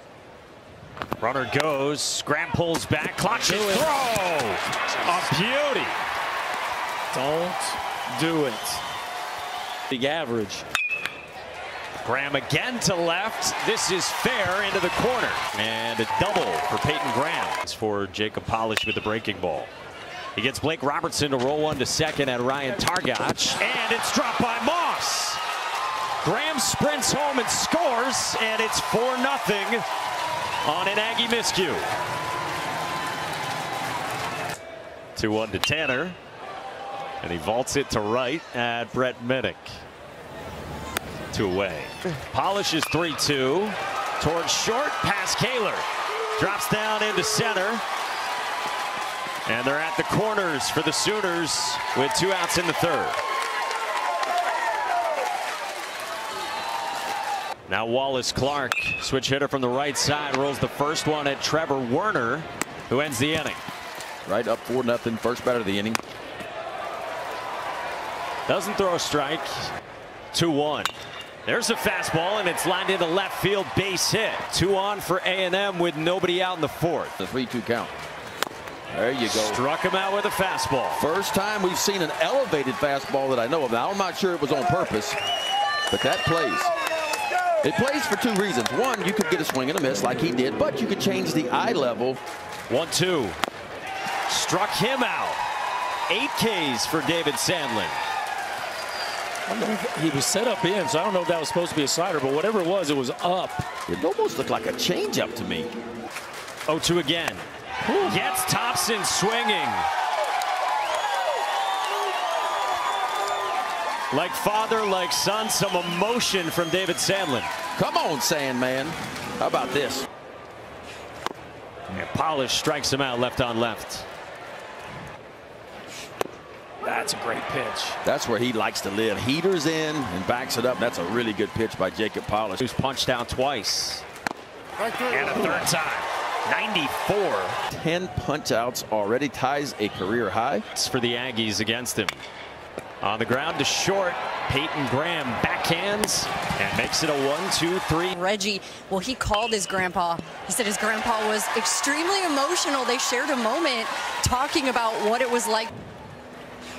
Runner goes, Graham pulls back, clock throw. A beauty. Don't do it. Big average. Graham again to left. This is fair into the corner. And a double for Peyton Graham. It's for Jacob Palisch with the breaking ball. He gets Blake Robertson to roll one to second at Ryan Targac. And it's dropped by Moss. Graham sprints home and scores. And it's 4 nothing on an Aggie miscue. 2-1 to Tanner. And he vaults it to right at Brett Minnich. Two away. Palisch is 3-2. Towards short, pass Kaler. Drops down into center. And they're at the corners for the Sooners with two outs in the third. Now Wallace Clark, switch hitter from the right side, rolls the first one at Trevor Werner, who ends the inning. Right up 4 nothing. First batter of the inning. Doesn't throw a strike. 2 1. There's a fastball, and it's lined into left field base hit. Two on for A&M with nobody out in the fourth. The 3 2 count. There you go. Struck him out with a fastball. First time we've seen an elevated fastball that I know of. Now, I'm not sure it was on purpose, but that plays. It plays for two reasons. One, you could get a swing and a miss like he did, but you could change the eye level. 1 2. Struck him out. Eight Ks for David Sandlin. He was set up in, so I don't know if that was supposed to be a slider, but whatever it was, it was up. It almost looked like a changeup to me. 0 2 again. Gets Thompson swinging. Like father, like son, some emotion from David Sandlin. Come on, Sandman. How about this? And Palisch strikes him out left on left. That's a great pitch. That's where he likes to live. Heaters in and backs it up. That's a really good pitch by Jacob Palisch. Who's punched out twice. And a third time. 94. 10 punch outs already ties a career high. It's for the Aggies against him. On the ground to short. Peyton Graham backhands and makes it a one, two, three. Reggie, well, he called his grandpa. He said his grandpa was extremely emotional. They shared a moment talking about what it was like.